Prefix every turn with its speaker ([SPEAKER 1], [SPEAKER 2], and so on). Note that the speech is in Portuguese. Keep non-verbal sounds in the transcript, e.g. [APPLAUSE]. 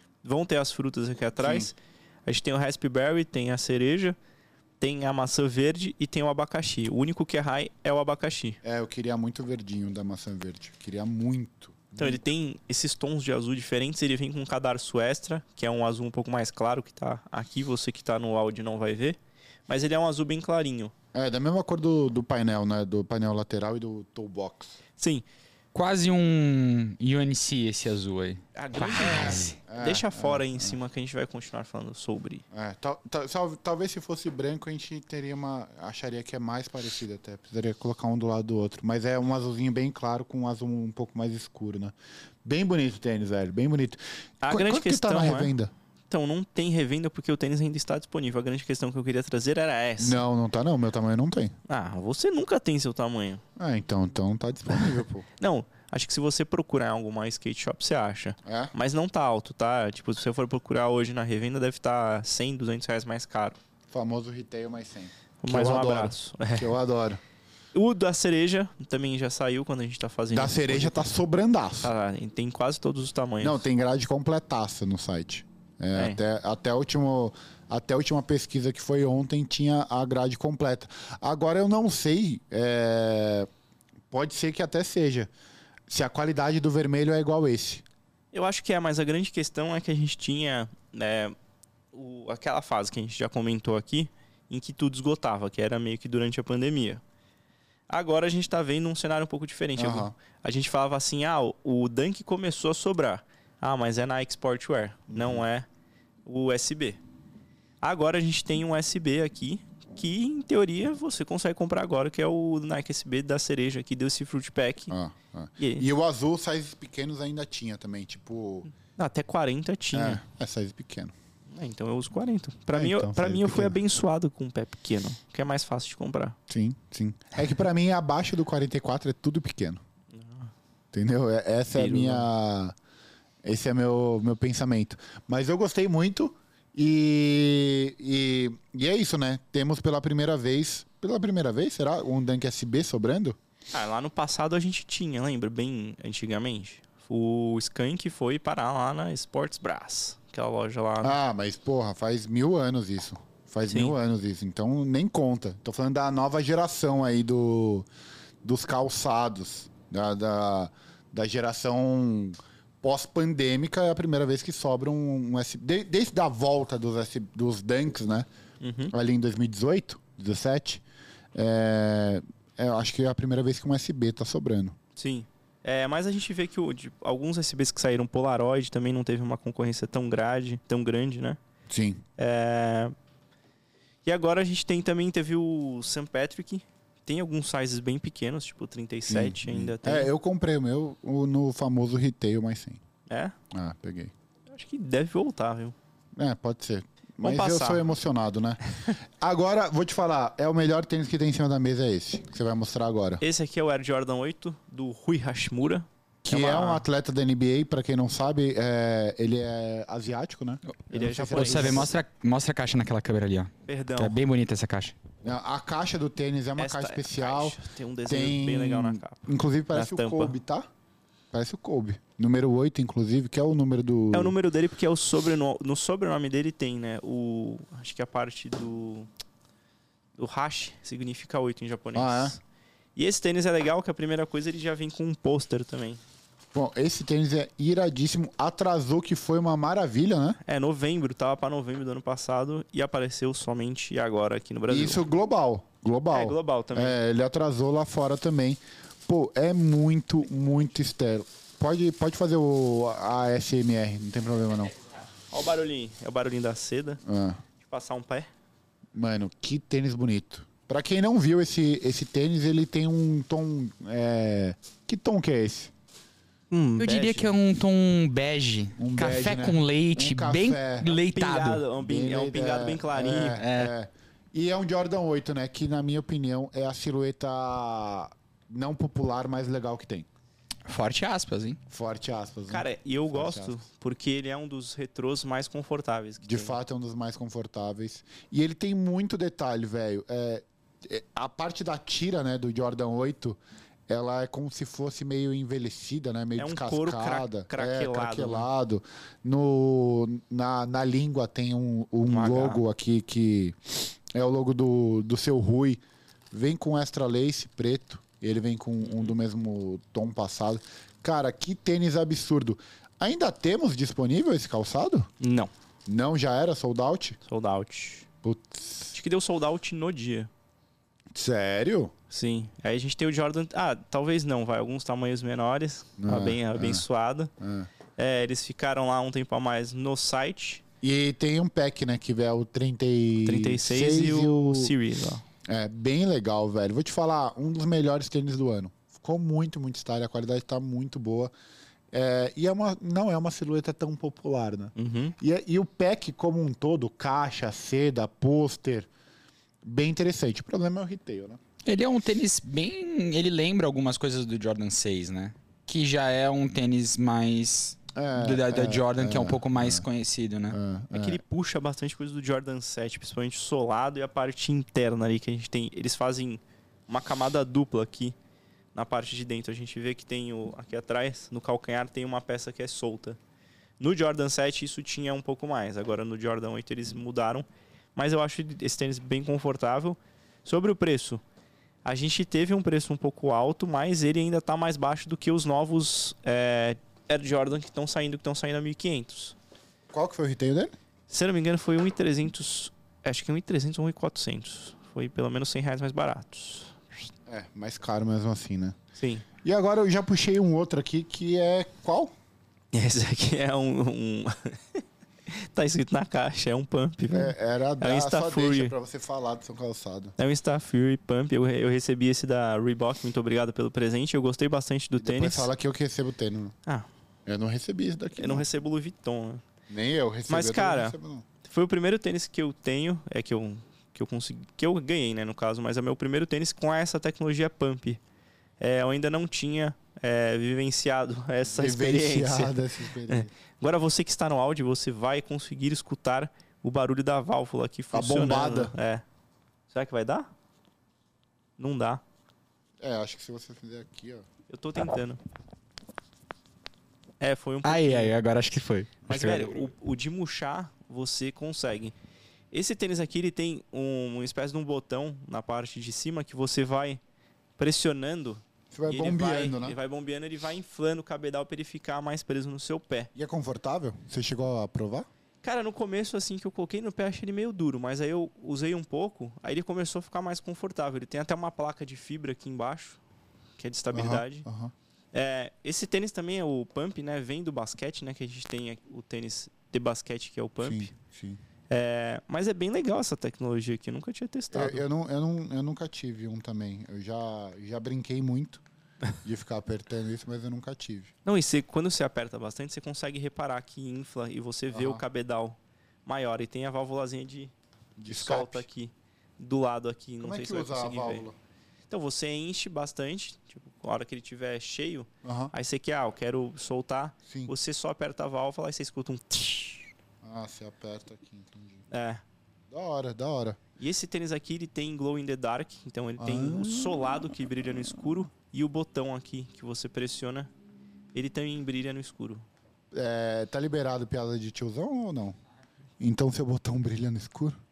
[SPEAKER 1] Vão ter as frutas aqui atrás. A gente tem o raspberry, tem a cereja, tem a maçã verde e tem o abacaxi. O único que é high é o abacaxi.
[SPEAKER 2] É, eu queria muito o verdinho da maçã verde. Eu queria muito.
[SPEAKER 1] Então ele tem esses tons de azul diferentes, ele vem com um cadarço extra, que é um azul um pouco mais claro que tá aqui, você que tá no áudio não vai ver, mas ele é um azul bem clarinho.
[SPEAKER 2] É, da mesma cor do, do painel, né? Do painel lateral e do toe box.
[SPEAKER 1] Sim,
[SPEAKER 3] Quase um UNC esse azul aí.
[SPEAKER 1] a grande-
[SPEAKER 3] Quase.
[SPEAKER 2] É,
[SPEAKER 1] Deixa fora aí em cima que a gente vai continuar falando sobre.
[SPEAKER 2] É, tal- tal- sal- talvez se fosse branco a gente teria uma. acharia que é mais parecido até. Precisaria colocar um do lado do outro. Mas é um azulzinho bem claro com um azul um pouco mais escuro, né? Bem bonito o tênis, velho. Bem bonito.
[SPEAKER 1] A
[SPEAKER 2] Qu-
[SPEAKER 1] grande
[SPEAKER 2] quanto
[SPEAKER 1] questão
[SPEAKER 2] que tá na
[SPEAKER 1] é-
[SPEAKER 2] revenda?
[SPEAKER 1] Então, não tem revenda porque o tênis ainda está disponível. A grande questão que eu queria trazer era essa.
[SPEAKER 2] Não, não tá não. Meu tamanho não tem.
[SPEAKER 1] Ah, você nunca tem seu tamanho.
[SPEAKER 2] Ah, então, então tá disponível, pô.
[SPEAKER 1] Não, Acho que se você procurar em alguma skate shop, você acha.
[SPEAKER 2] É?
[SPEAKER 1] Mas não tá alto, tá? Tipo, se você for procurar hoje na revenda, deve estar tá 100, 200 reais mais caro.
[SPEAKER 2] Famoso retail mais 100. Que
[SPEAKER 1] Mais
[SPEAKER 2] eu
[SPEAKER 1] um
[SPEAKER 2] adoro.
[SPEAKER 1] abraço. É.
[SPEAKER 2] Que eu adoro.
[SPEAKER 1] O da cereja também já saiu quando a gente tá fazendo.
[SPEAKER 2] Da cereja tá sobrandaço.
[SPEAKER 1] Tá, e tem quase todos os tamanhos.
[SPEAKER 2] Não, tem grade completaça no site. É,
[SPEAKER 1] Tem.
[SPEAKER 2] Até, até, a último, até a última pesquisa que foi ontem tinha a grade completa. Agora eu não sei, é, pode ser que até seja, se a qualidade do vermelho é igual esse.
[SPEAKER 1] Eu acho que é, mas a grande questão é que a gente tinha né, o- aquela fase que a gente já comentou aqui, em que tudo esgotava, que era meio que durante a pandemia. Agora a gente tá vendo um cenário um pouco diferente.
[SPEAKER 2] Aham.
[SPEAKER 1] A gente falava assim, ah, o- o Dunk começou a sobrar. Ah, mas é Nike Sportwear,
[SPEAKER 2] Uhum.
[SPEAKER 1] não é o USB. Agora a gente tem um USB aqui, que em teoria você consegue comprar agora, que é o Nike SB da cereja aqui, desse Fruit Pack.
[SPEAKER 2] Ah, ah.
[SPEAKER 1] E,
[SPEAKER 2] E o azul, sizes pequenos ainda tinha também, tipo...
[SPEAKER 1] até 40 tinha.
[SPEAKER 2] É, é size pequeno.
[SPEAKER 1] É, então eu uso 40. Pra
[SPEAKER 2] É,
[SPEAKER 1] mim, eu-
[SPEAKER 2] então,
[SPEAKER 1] pra
[SPEAKER 2] faz
[SPEAKER 1] mim eu fui
[SPEAKER 2] pequeno.
[SPEAKER 1] abençoado com um pé pequeno, que é mais fácil de comprar.
[SPEAKER 2] Sim, sim. É que pra mim, abaixo do 44 é tudo pequeno. Entendeu? É- Essa é a
[SPEAKER 1] Pirula.
[SPEAKER 2] minha. Esse é meu, meu pensamento. Mas eu gostei muito. E, e, e é isso, né? Temos pela primeira vez. Pela primeira vez, será? Um Dunk SB sobrando?
[SPEAKER 1] Ah, lá no passado a gente tinha, lembra? Bem antigamente. O Skank foi parar lá na Sports Brás, aquela loja lá.
[SPEAKER 2] Ah, mas porra, faz mil anos isso. Faz
[SPEAKER 1] Sim.
[SPEAKER 2] mil anos isso. Então nem conta. Tô falando da nova geração aí do, dos calçados. Da, da, da geração pós-pandêmica é a primeira vez que sobra um, um S. de- desde a volta dos, S, dos Dunks, né?
[SPEAKER 1] Uhum.
[SPEAKER 2] Ali em 2018, 17. É, é, eu acho que é a primeira vez que um SB tá sobrando.
[SPEAKER 1] Sim. É, mas a gente vê que o, de- alguns SBs que saíram Polaroid também não teve uma concorrência tão grande, tão grande, né?
[SPEAKER 2] Sim.
[SPEAKER 1] É, E agora a gente tem também, teve o St. Patrick. Tem alguns sizes bem pequenos, tipo 37 ainda tem.
[SPEAKER 2] É, eu comprei o meu o- no famoso retail mais 100.
[SPEAKER 1] é,
[SPEAKER 2] Ah, peguei.
[SPEAKER 1] acho que deve voltar, viu?
[SPEAKER 2] É, pode ser. Mas
[SPEAKER 1] Vamos
[SPEAKER 2] eu
[SPEAKER 1] passar.
[SPEAKER 2] sou emocionado,
[SPEAKER 1] [LAUGHS]
[SPEAKER 2] né? Agora, vou te falar, é o melhor tênis que tem em cima da mesa é esse, que você vai mostrar agora.
[SPEAKER 1] Esse aqui é o Air Jordan 8 do Rui Hashimura.
[SPEAKER 2] Que
[SPEAKER 1] uma-
[SPEAKER 2] é um atleta da NBA, pra quem não sabe, é, ele é asiático, né?
[SPEAKER 1] Ele é
[SPEAKER 3] Ô,
[SPEAKER 1] japonês.
[SPEAKER 3] Sabe, mostra, mostra a caixa naquela câmera ali, ó.
[SPEAKER 1] Perdão.
[SPEAKER 2] Então.
[SPEAKER 3] Que é bem bonita essa caixa.
[SPEAKER 2] A a caixa do tênis é uma
[SPEAKER 1] Esta
[SPEAKER 2] caixa
[SPEAKER 1] é a
[SPEAKER 2] especial.
[SPEAKER 1] caixa. Tem um desenho
[SPEAKER 2] Tem...
[SPEAKER 1] bem legal na capa.
[SPEAKER 2] Inclusive parece
[SPEAKER 1] Na
[SPEAKER 2] o
[SPEAKER 1] tampa.
[SPEAKER 2] Kobe, tá? Parece o Kobe. Número 8, inclusive, que é o número do...
[SPEAKER 1] É o número dele porque é o sobrenome. No sobrenome dele tem, né? O. Acho que a parte do. O hash significa 8 em japonês.
[SPEAKER 2] Ah, é?
[SPEAKER 1] E esse tênis é legal que a primeira coisa ele já vem com um pôster também.
[SPEAKER 2] Bom, esse tênis é iradíssimo. Atrasou, que foi uma maravilha, né?
[SPEAKER 1] É novembro, tava pra novembro do ano passado e apareceu somente agora aqui no Brasil.
[SPEAKER 2] E isso global. Global.
[SPEAKER 1] é global também.
[SPEAKER 2] É, ele atrasou lá fora também. Pô, é muito, muito estéreo. Pode, pode fazer o ASMR, não tem problema não.
[SPEAKER 1] Olha o barulhinho. É o barulhinho da seda.
[SPEAKER 2] Ah,
[SPEAKER 1] Deixa eu passar um pé.
[SPEAKER 2] mano, que tênis bonito. Pra quem não viu esse, esse tênis, ele tem um tom. é, Que tom que é esse?
[SPEAKER 3] Eu diria que é um tom bege.
[SPEAKER 2] Um
[SPEAKER 3] café
[SPEAKER 2] bege, né?
[SPEAKER 3] com leite,
[SPEAKER 2] Um café.
[SPEAKER 3] bem
[SPEAKER 1] pingado.
[SPEAKER 3] leitado.
[SPEAKER 1] É um, ping- é um pingado bem clarinho.
[SPEAKER 2] É, é. E é um Jordan 8, né? Que na minha opinião é a silhueta não popular mais legal que tem.
[SPEAKER 3] Forte aspas, hein?
[SPEAKER 2] Forte aspas. né?
[SPEAKER 1] Cara, e eu
[SPEAKER 2] Forte
[SPEAKER 1] gosto porque ele é um dos retrôs mais confortáveis. Que
[SPEAKER 2] De
[SPEAKER 1] tem.
[SPEAKER 2] fato, é um dos mais confortáveis. E ele tem muito detalhe, velho. É, é, a parte da tira, né, do Jordan 8, ela é como se fosse meio envelhecida, né? Meio
[SPEAKER 1] É um couro cra-
[SPEAKER 2] descascada. É,
[SPEAKER 1] craquelado, né?
[SPEAKER 2] craquelado. No, na, na língua tem um, um
[SPEAKER 1] Um H.
[SPEAKER 2] logo aqui que é o logo do, do seu Rui. Vem com extra lace preto. Ele vem com
[SPEAKER 1] Uhum.
[SPEAKER 2] um do mesmo tom passado. Cara, que tênis absurdo. Ainda temos disponível esse calçado?
[SPEAKER 1] Não,
[SPEAKER 2] Não, já era sold out?
[SPEAKER 1] sold out.
[SPEAKER 2] Putz.
[SPEAKER 1] Acho que deu sold out no dia.
[SPEAKER 2] Sério?
[SPEAKER 1] Sim. Aí a gente tem o Jordan. Ah, talvez não, vai. Alguns tamanhos menores.
[SPEAKER 2] Ah,
[SPEAKER 1] tá bem abençoado.
[SPEAKER 2] Ah.
[SPEAKER 1] É, eles ficaram lá um tempo a mais no site.
[SPEAKER 2] E tem um pack, né? Que é o 36,
[SPEAKER 1] 36 e o, Series, ó.
[SPEAKER 2] É, bem legal, velho. Vou te falar, um dos melhores tênis do ano. Ficou muito, muito style. A qualidade tá muito boa. É, e é uma, não é uma silhueta tão popular, né?
[SPEAKER 1] Uhum.
[SPEAKER 2] E, e o pack como um todo, caixa, seda, pôster, bem interessante. O problema é o retail, né?
[SPEAKER 3] Ele é um tênis bem. Ele lembra algumas coisas do Jordan 6, né? que já é um tênis mais.
[SPEAKER 2] É,
[SPEAKER 3] do- da, da
[SPEAKER 2] é,
[SPEAKER 3] Jordan, que é um pouco mais conhecido, né?
[SPEAKER 1] É que ele puxa bastante coisa do Jordan 7, principalmente o solado e a parte interna ali que a gente tem. Eles fazem uma camada dupla aqui na parte de dentro. A gente vê que tem o, aqui atrás, no calcanhar, tem uma peça que é solta. No Jordan 7 isso tinha um pouco mais. Agora no Jordan 8 eles mudaram. Mas eu acho esse tênis bem confortável. Sobre o preço, a gente teve um preço um pouco alto, mas ele ainda está mais baixo do que os novos eh, Air Jordan que estão saindo, que estão saindo a 1500.
[SPEAKER 2] Qual que foi o retail dele?
[SPEAKER 1] Se eu não me engano, foi 1,300. Acho que 1,300 ou 1,400. Foi pelo menos 100 reais mais baratos.
[SPEAKER 2] É, mais caro mesmo assim, né?
[SPEAKER 1] Sim.
[SPEAKER 2] E agora eu já puxei um outro aqui que é qual?
[SPEAKER 1] Esse aqui é um. [LAUGHS] um- tá escrito na caixa, é um pump. velho.
[SPEAKER 2] É, era da
[SPEAKER 1] Insta
[SPEAKER 2] só
[SPEAKER 1] Fury.
[SPEAKER 2] deixa pra você falar do seu calçado.
[SPEAKER 1] É um Star Fury Pump. Eu, eu recebi esse da Reebok, muito obrigado pelo presente. Eu gostei bastante do
[SPEAKER 2] Depois
[SPEAKER 1] tênis.
[SPEAKER 2] fala que eu que recebo o tênis. né?
[SPEAKER 1] Ah.
[SPEAKER 2] Eu não recebi isso daqui.
[SPEAKER 1] Eu não recebo Louis Vuitton. né?
[SPEAKER 2] Nem eu recebi.
[SPEAKER 1] Mas,
[SPEAKER 2] eu não
[SPEAKER 1] cara,
[SPEAKER 2] recebo, não.
[SPEAKER 1] Foi o primeiro tênis que eu tenho, é que eu, que eu consegui, que eu ganhei, né, no caso, mas é o meu primeiro tênis com essa tecnologia Pump. É, eu ainda não tinha é, vivenciado essa experiência.
[SPEAKER 2] Vivenciada
[SPEAKER 1] [LAUGHS]
[SPEAKER 2] essa experiência.
[SPEAKER 1] Agora você que está no áudio, você vai conseguir escutar o barulho da válvula aqui funcionando.
[SPEAKER 2] Tá bombada.
[SPEAKER 1] É. Será que vai dar? Não dá.
[SPEAKER 2] É, acho que se você fizer aqui, ó.
[SPEAKER 1] Eu tô tentando. É, foi um
[SPEAKER 2] Ah,
[SPEAKER 3] Aí, aí, agora acho que foi.
[SPEAKER 1] Mas, velho, o, o de murchar, você consegue. Esse tênis aqui, ele tem um- uma espécie de um botão na parte de cima que você vai pressionando.
[SPEAKER 2] Você vai
[SPEAKER 1] e ele
[SPEAKER 2] bombeando,
[SPEAKER 1] vai-
[SPEAKER 2] né?
[SPEAKER 1] Ele vai bombeando, ele vai inflando o cabedal pra ele ficar mais preso no seu pé.
[SPEAKER 2] E é confortável? Você chegou a provar?
[SPEAKER 1] Cara, no começo, assim, que eu coloquei no pé, achei ele meio duro, mas aí eu usei um pouco, aí ele começou a ficar mais confortável. Ele tem até uma placa de fibra aqui embaixo, que é de estabilidade.
[SPEAKER 2] Aham, aham.
[SPEAKER 1] É, esse tênis também é o pump, né? Vem do basquete, né? Que a gente tem o tênis de basquete, que é o pump.
[SPEAKER 2] Sim, sim.
[SPEAKER 1] É, mas é bem legal essa tecnologia aqui, eu nunca tinha
[SPEAKER 2] Eu,
[SPEAKER 1] testado.
[SPEAKER 2] É, eu não, eu, não, eu nunca tive um também. Eu já, já
[SPEAKER 1] [LAUGHS]
[SPEAKER 2] brinquei muito de ficar apertando isso, mas eu nunca tive.
[SPEAKER 1] Não, e você- quando você aperta bastante, você consegue reparar que infla e você vê o
[SPEAKER 2] Aham.
[SPEAKER 1] cabedal maior. E tem a válvulazinha de,
[SPEAKER 2] De
[SPEAKER 1] solta
[SPEAKER 2] escape.
[SPEAKER 1] aqui, do lado aqui. Não
[SPEAKER 2] Como
[SPEAKER 1] sei
[SPEAKER 2] é que
[SPEAKER 1] se vai
[SPEAKER 2] usa a
[SPEAKER 1] conseguir ver.
[SPEAKER 2] válvula?
[SPEAKER 1] Então você enche bastante, tipo, a hora que ele tiver cheio,
[SPEAKER 2] Aham,
[SPEAKER 1] aí você quer, ah, eu quero soltar,
[SPEAKER 2] sim.
[SPEAKER 1] você só aperta a válvula e você escuta um tsh.
[SPEAKER 2] Ah, você aperta aqui, entendi.
[SPEAKER 1] É.
[SPEAKER 2] Da hora, da hora.
[SPEAKER 1] E esse tênis aqui, ele tem glow in the dark, então ele tem
[SPEAKER 2] Ah.
[SPEAKER 1] o solado que brilha no escuro e o botão aqui que você pressiona, ele também brilha no escuro.
[SPEAKER 2] É, tá liberado piada de tiozão ou não? Então seu botão brilha no escuro?